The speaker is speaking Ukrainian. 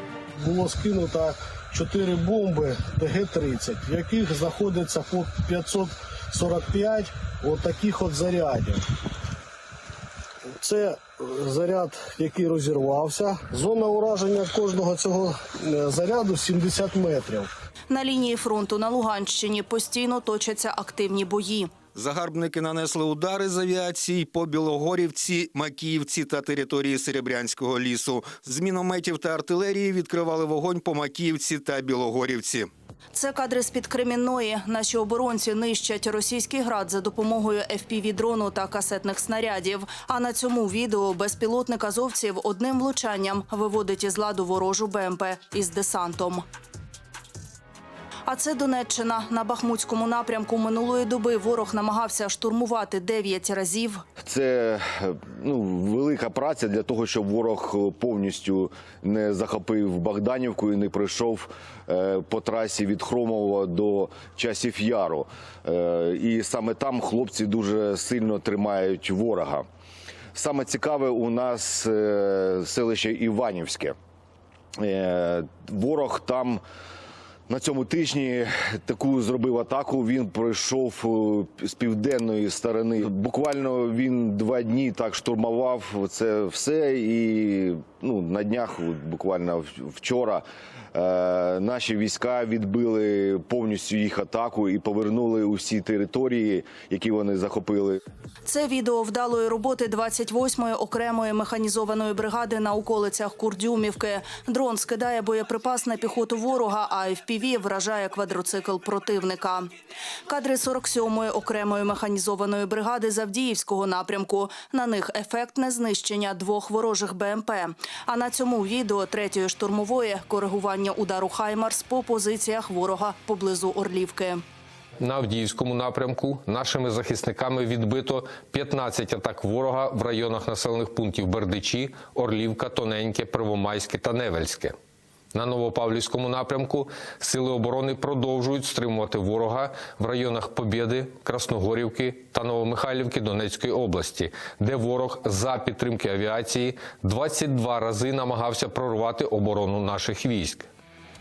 було скинуто 4 бомби ТГ-30, в яких знаходиться по 545 отаких от зарядів. Це заряд, який розірвався. Зона ураження кожного цього е, заряду 70 метрів. На лінії фронту на Луганщині постійно точаться активні бої. Загарбники нанесли удари з авіації по Білогорівці, Макіївці та території Серебрянського лісу. З мінометів та артилерії відкривали вогонь по Макіївці та Білогорівці. Це кадри з під Кремінної. Наші оборонці нищать російський град за допомогою FPV-дрону та касетних снарядів. А на цьому відео безпілотник азовців одним влучанням виводить із ладу ворожу БМП із десантом. А це Донеччина. На Бахмутському напрямку минулої доби ворог намагався штурмувати 9 разів. Це е, ну, велика праця для того, щоб ворог повністю не захопив Богданівку і не пройшов е, по трасі від Хромова до часів Яру. Е, і саме там хлопці дуже сильно тримають ворога. Саме цікаве у нас е, селище Іванівське. Е, ворог там на цьому тижні таку зробив атаку. Він пройшов е, з південної сторони. Буквально він два дні так штурмував це все. І ну, на днях, буквально вчора, е, наші війська відбили повністю їх атаку і повернули усі території, які вони захопили. Це відео вдалої роботи 28-ї окремої механізованої бригади на околицях Курдюмівки. Дрон скидає боєприпас на піхоту ворога, а FPV вражає квадроцикл противника. Кадри 47-ї окремої механізованої бригади з Авдіївського напрямку. На них ефектне знищення двох ворожих БМП. А на цьому відео третьої штурмової коригування удару Хаймарс по позиціях ворога поблизу Орлівки. На Авдіївському напрямку нашими захисниками відбито 15 атак ворога в районах населених пунктів Бердичі, Орлівка, Тоненьке, Первомайське та Невельське. На Новопавлівському напрямку сили оборони продовжують стримувати ворога в районах Побєди, Красногорівки та Новомихайлівки Донецької області, де ворог за підтримки авіації 22 рази намагався прорвати оборону наших військ.